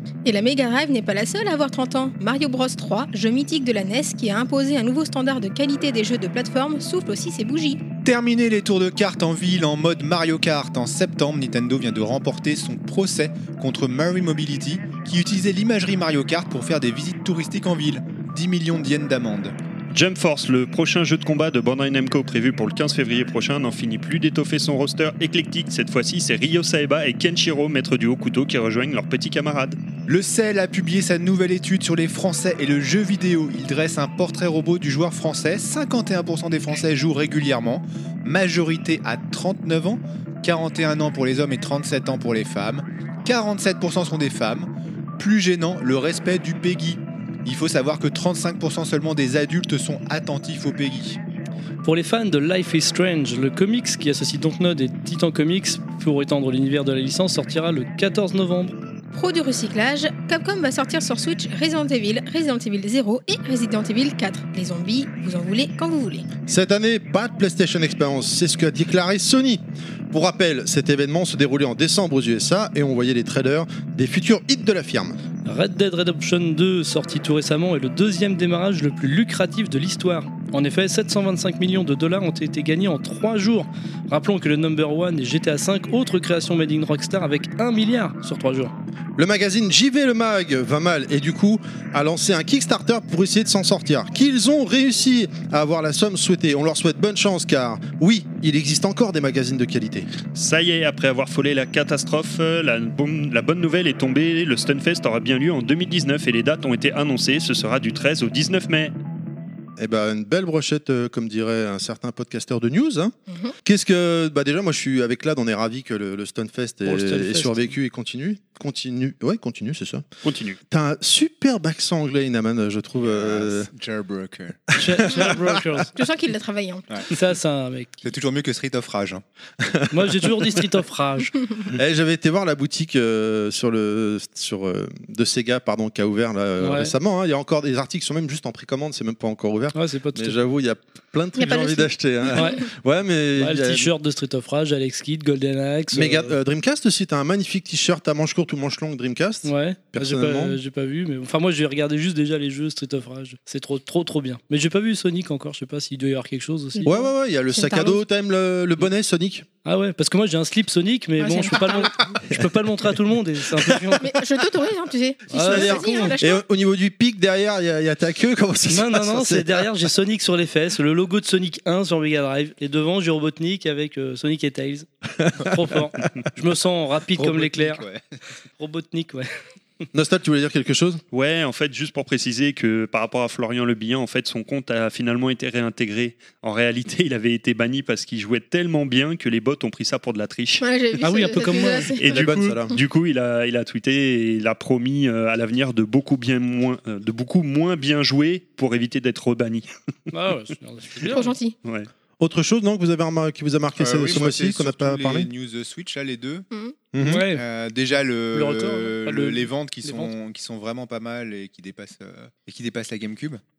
Et la Mega Drive n'est pas la seule à avoir 30 ans. Mario Bros 3, jeu mythique de la NES qui a imposé un nouveau standard de qualité des jeux de plateforme, souffle aussi ses bougies. Terminé les tours de cartes en ville en mode Mario Kart en septembre, Nintendo vient de remporter son procès contre Mary Mobility qui utilisait l'imagerie Mario Kart pour faire des visites touristiques en ville. 10 millions de yens d'amende. Jump Force, le prochain jeu de combat de Bandai Namco prévu pour le 15 février prochain, n'en finit plus d'étoffer son roster éclectique. Cette fois-ci, c'est Ryo Saeba et Kenshiro, maître du haut couteau, qui rejoignent leurs petits camarades. Le CEL a publié sa nouvelle étude sur les Français et le jeu vidéo. Il dresse un portrait robot du joueur français. 51% des Français jouent régulièrement, majorité à 39 ans, 41 ans pour les hommes et 37 ans pour les femmes. 47% sont des femmes. Plus gênant, le respect du PEGI. Il faut savoir que 35% seulement des adultes sont attentifs au PEGI. Pour les fans de Life is Strange, le comics qui associe Dontnod et Titan Comics pour étendre l'univers de la licence sortira le 14 novembre. Pro du recyclage, Capcom va sortir sur Switch Resident Evil, Resident Evil 0 et Resident Evil 4. Les zombies, vous en voulez quand vous voulez. Cette année, pas de PlayStation Experience, c'est ce qu'a déclaré Sony. Pour rappel, cet événement se déroulait en décembre aux USA et on voyait les traders des futurs hits de la firme. Red Dead Redemption 2, sorti tout récemment, est le deuxième démarrage le plus lucratif de l'histoire. En effet, 725 millions de dollars ont été gagnés en 3 jours. Rappelons que le number one est GTA V, autre création made in Rockstar, avec 1 milliard sur 3 jours. Le magazine JV Le Mag va mal et du coup a lancé un Kickstarter pour essayer de s'en sortir. Qu'ils ont réussi à avoir la somme souhaitée. On leur souhaite bonne chance car oui, il existe encore des magazines de qualité. Ça y est, après avoir folé la catastrophe, euh, la, bon- la bonne nouvelle est tombée. Le Stunfest aura bien lieu en 2019 et les dates ont été annoncées. Ce sera du 13 au 19 mai. Eh ben, une belle brochette, euh, comme dirait un certain podcasteur de news. hein. Mhm. Qu'est-ce que. Bah déjà, moi, je suis avec Lad, on est ravi que le, le Stunfest ait, Oh, le Stunfest. ait survécu et continue. Continue. Ouais, continue, c'est ça. Continue. T'as un superbe accent anglais, Inaman, je trouve. euh, Ah, Jailbroker. Ch- Ch- Brokers. Je sens qu'il l'a travaillé. hein. Ça, c'est un mec. C'est toujours mieux que Street of Rage. hein. Moi, j'ai toujours dit Street of Rage. Eh, J'avais été voir la boutique euh, sur le, sur, euh, de Sega pardon, qui a ouvert là, euh, Ouais. récemment. hein. Il y a encore des articles qui sont même juste en précommande, c'est même pas encore ouvert. Ouais, c'est pas tout. Mais j'avoue, il y a plein de Il y a trucs que pas j'ai de envie slip. d'acheter. hein. Ouais. Ouais, mais. Ouais, il y le a- t-shirt de Street of Rage, Alex Kidd, Golden Axe. Mega- euh, euh, Dreamcast aussi, t'as un magnifique t-shirt à manches courtes ou manches longues Dreamcast. Ouais, Ah, j'ai personnellement. pas, j'ai pas vu, mais enfin moi j'ai regardé juste déjà les jeux Street of Rage, c'est trop trop trop bien. Mais j'ai pas vu Sonic encore, je sais pas s'il doit y avoir quelque chose aussi. Ouais, ouais, ouais, il y a le C'est sac à dos, t'aimes le, le bonnet Sonic. Ah ouais, parce que moi j'ai un slip Sonic, mais Ouais, bon c'est je peux, pas le, mon- je peux pas le montrer à tout le monde et c'est un peu chiant. Mais je t'autorise, hein, tu sais. Si tu veux, Ah, c'est vas-y, con. hein, lâche-toi. Et au, au niveau du pic, derrière, il y, a- il y a ta queue, comment ça se Non, non, passe, non, hein, c'est derrière j'ai Sonic sur les fesses, le logo de Sonic 1 sur Mega Drive, et devant j'ai Robotnik avec euh, Sonic et Tails. trop fort. Je me sens rapide comme l'éclair. Robotnik, ouais. Robotnik, ouais. Nostal, tu voulais dire quelque chose Ouais, en fait, juste pour préciser que par rapport à Florian Le Bihan, en fait, son compte a finalement été réintégré. En réalité, il avait été banni parce qu'il jouait tellement bien que les bots ont pris ça pour de la triche. Ouais, j'ai vu Ah oui, ce- un peu cette comme moi. vidéo-là, c'est- Et Elle est du bonne, coup, celle-là. du coup, il a, il a tweeté et il a promis euh, à l'avenir de beaucoup bien moins, euh, de beaucoup moins bien jouer pour éviter d'être banni. Bah Ah ouais, c'est- c'est bien. Trop gentil. Ouais. Autre chose non, que vous avez remar- qui vous a marqué Euh, ce- oui, ce moi, mois-ci, c'est qu'on n'a surtout pas les parlé news de Switch, là, les deux. Mhm. Ouais. Euh, déjà, le, Le record, le- pas le- les ventes, qui, les sont, qui sont vraiment pas mal et qui dépassent, euh, et qui dépassent la GameCube.